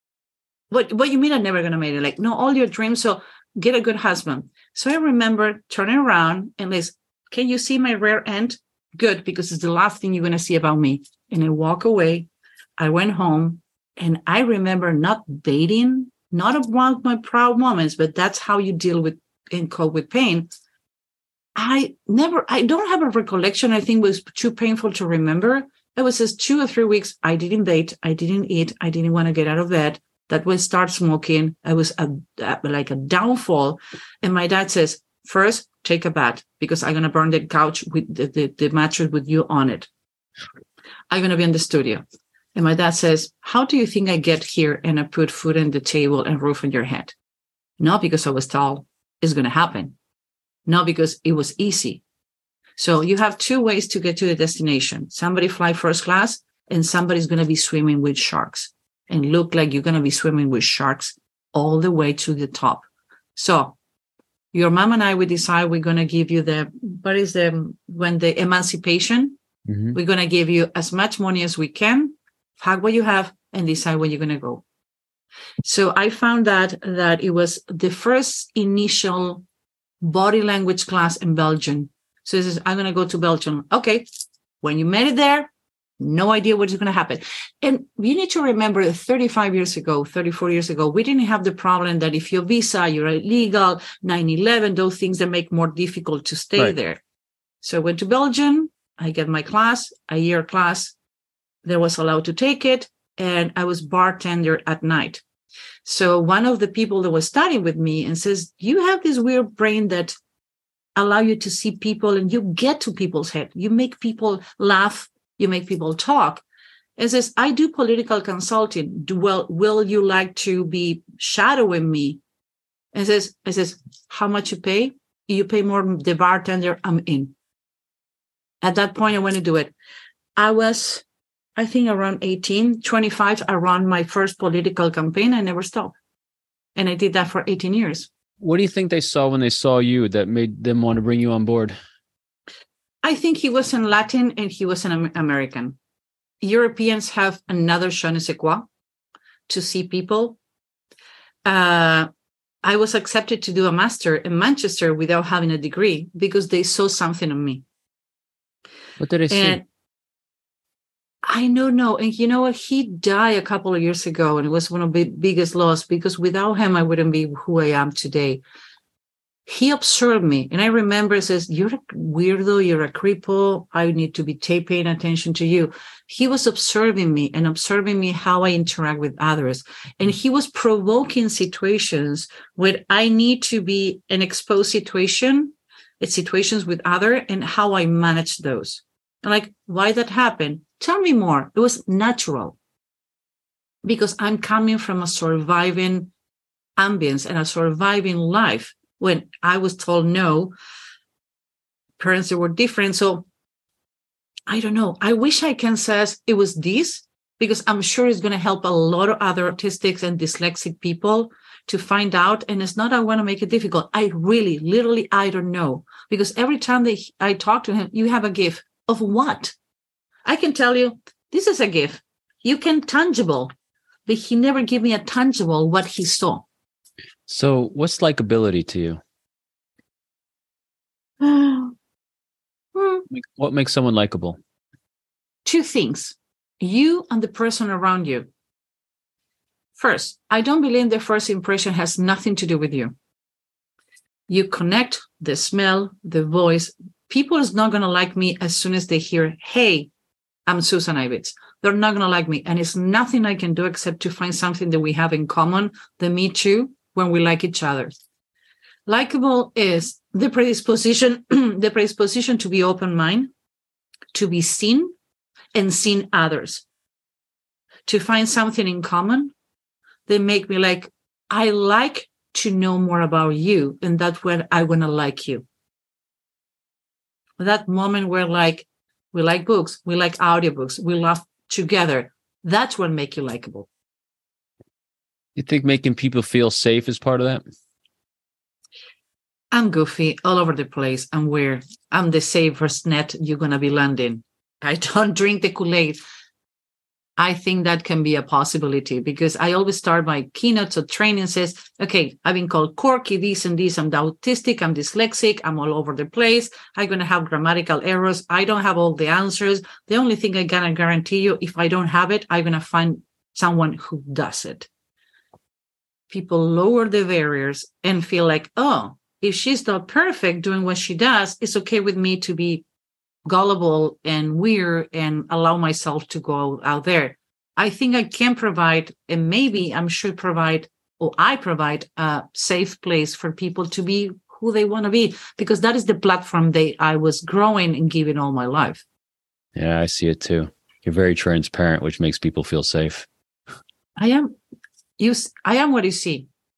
what what you mean i'm never going to make it like no all your dreams so get a good husband so i remember turning around and like can you see my rear end good because it's the last thing you're going to see about me and i walk away i went home and i remember not dating not about my proud moments, but that's how you deal with and cope with pain. I never, I don't have a recollection. I think was too painful to remember. It was just two or three weeks. I didn't date. I didn't eat. I didn't want to get out of bed. That was start smoking. I was a, like a downfall. And my dad says, first take a bath because I'm going to burn the couch with the, the, the mattress with you on it. I'm going to be in the studio. And my dad says, How do you think I get here and I put food on the table and roof on your head? Not because I was tall, it's going to happen. Not because it was easy. So you have two ways to get to the destination. Somebody fly first class and somebody's going to be swimming with sharks and look like you're going to be swimming with sharks all the way to the top. So your mom and I, we decide we're going to give you the, what is the, when the emancipation, mm-hmm. we're going to give you as much money as we can pack what you have and decide where you're going to go so i found that that it was the first initial body language class in belgium so this is i'm going to go to belgium okay when you made it there no idea what is going to happen. And you need to remember 35 years ago 34 years ago we didn't have the problem that if your visa you're illegal 9-11 those things that make more difficult to stay right. there. So i went to belgium i get my class a year class there was allowed to take it and i was bartender at night. So one of the people that was studying with me and says you have this weird brain that allow you to see people and you get to people's head. You make people laugh you make people talk and says i do political consulting do, well will you like to be shadowing me and says i says how much you pay you pay more than the bartender i'm in at that point i want to do it i was I think around 18, 25, I ran my first political campaign. I never stopped. And I did that for 18 years. What do you think they saw when they saw you that made them want to bring you on board? I think he was in Latin and he was an American. Europeans have another je ne sais quoi to see people. Uh, I was accepted to do a master in Manchester without having a degree because they saw something in me. What did they see? I don't know. And you know what? He died a couple of years ago, and it was one of the biggest loss because without him, I wouldn't be who I am today. He observed me and i remember says you're a weirdo you're a cripple i need to be paying attention to you. He was observing me and observing me how i interact with others and he was provoking situations where i need to be an exposed situation it's situations with other and how i manage those. And like why that happened? Tell me more. It was natural. Because i'm coming from a surviving ambience and a surviving life when I was told no, parents that were different. So I don't know. I wish I can say it was this because I'm sure it's going to help a lot of other autistics and dyslexic people to find out. And it's not I want to make it difficult. I really, literally, I don't know because every time they I talk to him, you have a gift of what? I can tell you this is a gift. You can tangible, but he never gave me a tangible what he saw. So, what's likability to you? Hmm. what makes someone likable? Two things you and the person around you. First, I don't believe the first impression has nothing to do with you. You connect the smell, the voice. People is not going to like me as soon as they hear, hey, I'm Susan Ibitz. They're not going to like me. And it's nothing I can do except to find something that we have in common, the me too, when we like each other. Likable is the predisposition, the predisposition to be open mind, to be seen and seen others, to find something in common. They make me like, I like to know more about you, and that's when I want to like you. That moment where like we like books, we like audiobooks, we laugh together. That's what make you likable. You think making people feel safe is part of that? I'm goofy all over the place. I'm weird. I'm the safest net you're gonna be landing. I don't drink the Kool-Aid. I think that can be a possibility because I always start my keynotes or training says, okay, I've been called quirky, this and this. I'm autistic, I'm dyslexic, I'm all over the place. I'm going to have grammatical errors. I don't have all the answers. The only thing I can guarantee you, if I don't have it, I'm going to find someone who does it people lower the barriers and feel like, oh, if she's not perfect doing what she does, it's okay with me to be gullible and weird and allow myself to go out there. I think I can provide, and maybe I'm sure provide, or I provide a safe place for people to be who they want to be, because that is the platform they I was growing and giving all my life. Yeah, I see it too. You're very transparent, which makes people feel safe. I am you i am what you see